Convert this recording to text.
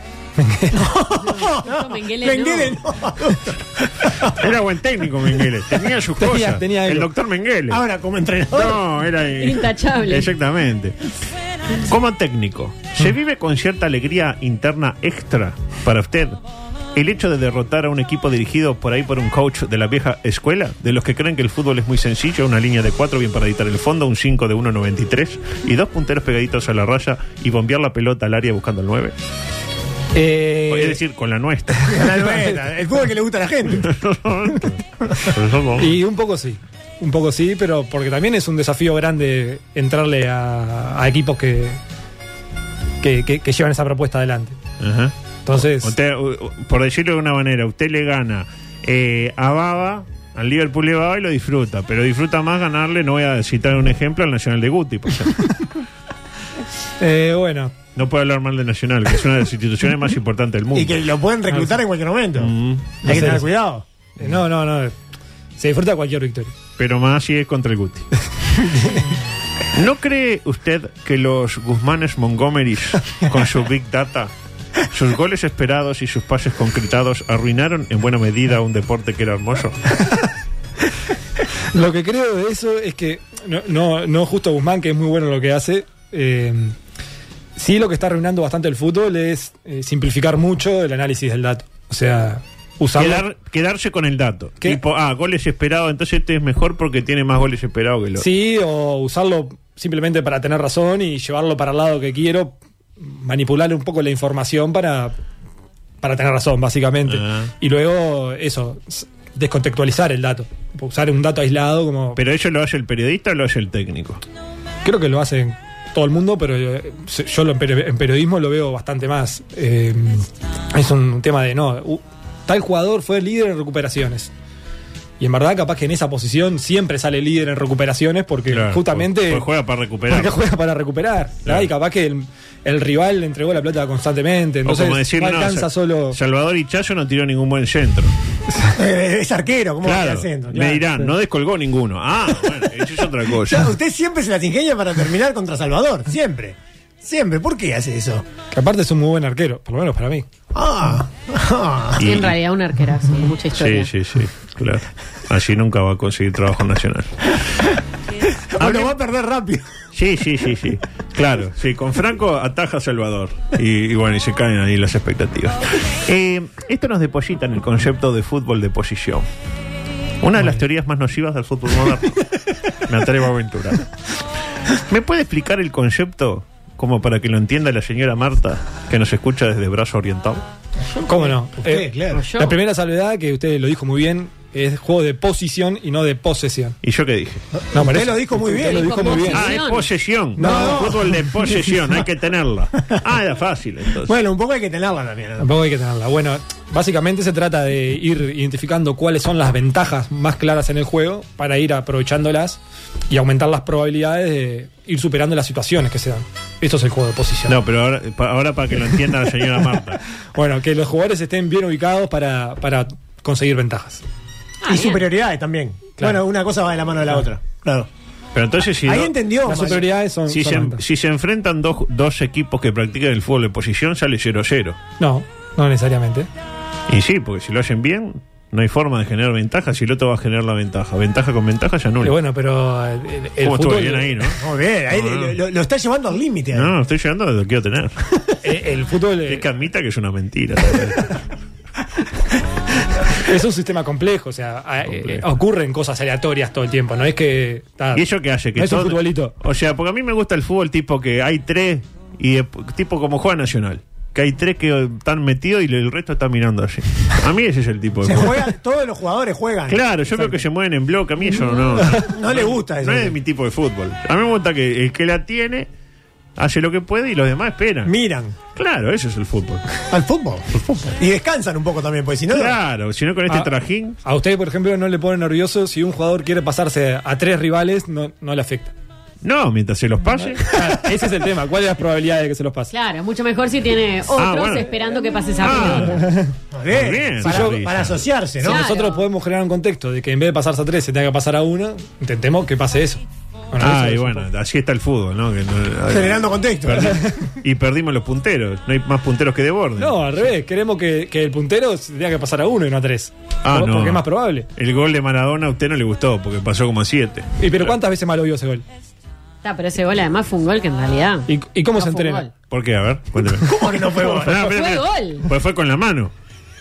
No, Mengele no. Mengele no. Era buen técnico Mengele. Tenía sus Tenía- cosas. tenía El algo. doctor Mengele. Ahora, como entrenador. No, era eh, Intachable. Exactamente. Como técnico, ¿se vive con cierta alegría interna extra para usted el hecho de derrotar a un equipo dirigido por ahí por un coach de la vieja escuela? De los que creen que el fútbol es muy sencillo, una línea de cuatro bien para editar el fondo, un 5 de 1.93 y dos punteros pegaditos a la raya y bombear la pelota al área buscando el 9. Eh, es decir, con la nuestra. La novena, El fútbol que le gusta a la gente. Y un poco sí. Un poco sí, pero porque también es un desafío grande entrarle a, a equipos que, que, que- que llevan esa propuesta adelante. Ajá. Entonces, Usted, u- u- por decirlo de una manera, usted le gana eh, a Baba, al Liverpool le Baba y lo disfruta, pero disfruta más ganarle, no voy a citar un ejemplo, al Nacional de Guti, por ejemplo. eh, bueno, No puedo hablar mal de Nacional, que es una de las instituciones más importantes del mundo. Y que lo pueden reclutar en cualquier momento. Ah, Mm, Hay que tener Sí. cuidado. eh, no, no, no. Se disfruta cualquier victoria. pero más si es contra el Guti. ¿No cree usted que los Guzmanes Montgomerys, con su Big Data, sus goles esperados y sus pases concretados arruinaron en buena medida un deporte que era hermoso? Lo que creo de eso es que, no, no, no justo Guzmán, que es muy bueno en lo que hace, eh, sí lo que está arruinando bastante el fútbol es eh, simplificar mucho el análisis del dato. O sea, usar... Quedar- quedarse con el dato. ¿Qué? Tipo, ah, goles esperados, entonces este es mejor porque tiene más goles esperados que el otro. Sí, o usarlo simplemente para tener razón y llevarlo para el lado que quiero, manipular un poco la información para, para tener razón, básicamente. Ah. Y luego, eso, s- descontextualizar el dato. Usar un dato aislado como... Pero eso lo hace el periodista o lo hace el técnico. creo que lo hacen todo el mundo, pero eh, se- yo lo en, peri- en periodismo lo veo bastante más. Eh, es un tema de, no, u- tal jugador fue líder en recuperaciones. Y en verdad, capaz que en esa posición siempre sale líder en recuperaciones porque Claro, justamente... porque juega para recuperar. Porque juega para recuperar. ¿verdad? Claro. Y capaz que el, el rival le entregó la plata constantemente. O Entonces como decir, no no, alcanza Sa- solo. Salvador Ichazo no tiró ningún buen centro. Eh, Es arquero, ¿cómo va a Claro, ir al centro? me Claro. dirán, no descolgó ninguno. Ah, bueno, eso es otra O sea, cosa. usted siempre se las ingenia para terminar contra Salvador. Siempre. Siempre. ¿Por qué hace eso? Que aparte es un muy buen arquero, por lo menos para mí. Ah. ah. Y- En realidad un arquerazo, con mucha historia. sí, sí, sí, claro. Así nunca va a conseguir trabajo nacional. O lo va a perder rápido. Sí, sí, sí, sí. Claro, sí, con Franco ataja a Salvador. Y, y bueno, y se caen ahí las expectativas. Eh, esto nos deposita en el concepto de fútbol de posición. Una de las teorías más nocivas del fútbol moderno. Me atrevo a aventurar. ¿Me puede explicar el concepto como para que lo entienda la señora Marta, que nos escucha desde Brazo Oriental. ¿Cómo no? Usted, Eh, claro. Yo. La primera salvedad, que usted lo dijo muy bien, es juego de posición y no de posesión. ¿Y yo qué dije? No, Usted parece- lo dijo muy usted bien. lo dijo muy bien. Ah, es posesión. No. Fútbol de posesión, hay que tenerla. Ah, era fácil entonces. Bueno, un poco hay que tenerla también. ¿no? Tampoco hay que tenerla. Bueno, básicamente se trata de ir identificando cuáles son las ventajas más claras en el juego para ir aprovechándolas y aumentar las probabilidades de ir superando las situaciones que se dan. Esto es el juego de posición. No, pero ahora, pa- ahora para que lo entienda la señora Marta. Bueno, que los jugadores estén bien ubicados para, para conseguir ventajas. Ah, y superioridades también. Claro. Bueno, una cosa va de la mano de la otra. Claro. Pero entonces si, Ahí do- entendió. Las Mayo. superioridades son... si, son se, ventajas. si se enfrentan dos, dos equipos que practican el fútbol de posición, sale 0-0. No, no necesariamente. Eh, Y sí, porque si lo hacen bien, no hay forma de generar ventaja. Si el otro va a generar la ventaja, ventaja con ventaja ya Pero nula. bueno, pero el, el- el ¿Cómo estuvo fútbol, bien ahí, no? Muy bien, ahí Ah. lo, lo está llevando al límite. ahí. No, estoy llegando donde lo quiero tener. el- el fútbol, eh, Es que admita que es una mentira. tal vez. es un sistema complejo, o sea, a- eh, Complejo. ocurren cosas aleatorias todo el tiempo, no es que... ta, ¿Y eso qué hace? Que no es un todo- futbolito. O sea, porque a mí me gusta el fútbol tipo que hay tres y eh, tipo como Juega Nacional. Que hay tres que eh, están metidos y el resto está mirando así. A mí ese es el tipo de Se fútbol. juega, todos los jugadores juegan. Claro, yo creo que se mueven en bloque. A mí eso no. No, No le gusta eso. No es mi tipo de fútbol. A mí me gusta que el que la tiene hace lo que puede y los demás esperan. Miran Claro, eso es el fútbol. al fútbol. Y descansan un poco también, porque si no. Claro, si no con este Ah. trajín. A usted, por ejemplo, no le pone nervioso si un jugador quiere pasarse a tres rivales, no, no le afecta. No, mientras se los pase. Claro, ese es el tema. ¿Cuáles son las probabilidades de que se los pase? Claro, mucho mejor si tiene otros Ah, bueno. esperando que pases a Ah, Muy bien. Muy bien. Para, Si yo- para asociarse, ¿no? Si Claro. nosotros podemos generar un contexto de que en vez de pasarse a tres se tenga que pasar a uno, intentemos que pase eso. Bueno, Ah, eso y es un bueno, así está el fútbol, ¿no? Que no- ay, Generando contexto. perdi- y perdimos los punteros. No hay más punteros que de borde. No, al revés, queremos que, que el puntero se tenga que pasar a uno y no a tres. Ah, Por- no. Porque es más probable. El gol de Maradona a usted no le gustó porque pasó como a 7. ¿Y pero cuántas veces más lo vio ese gol? Está, pero ese gol además fue un gol que en realidad. ¿Y, y cómo no se fue un entrena? gol. ¿Por qué? A ver, cuénteme. ¿Cómo que no fue gol? Ah, Fue espérame. gol. Pues fue con la mano.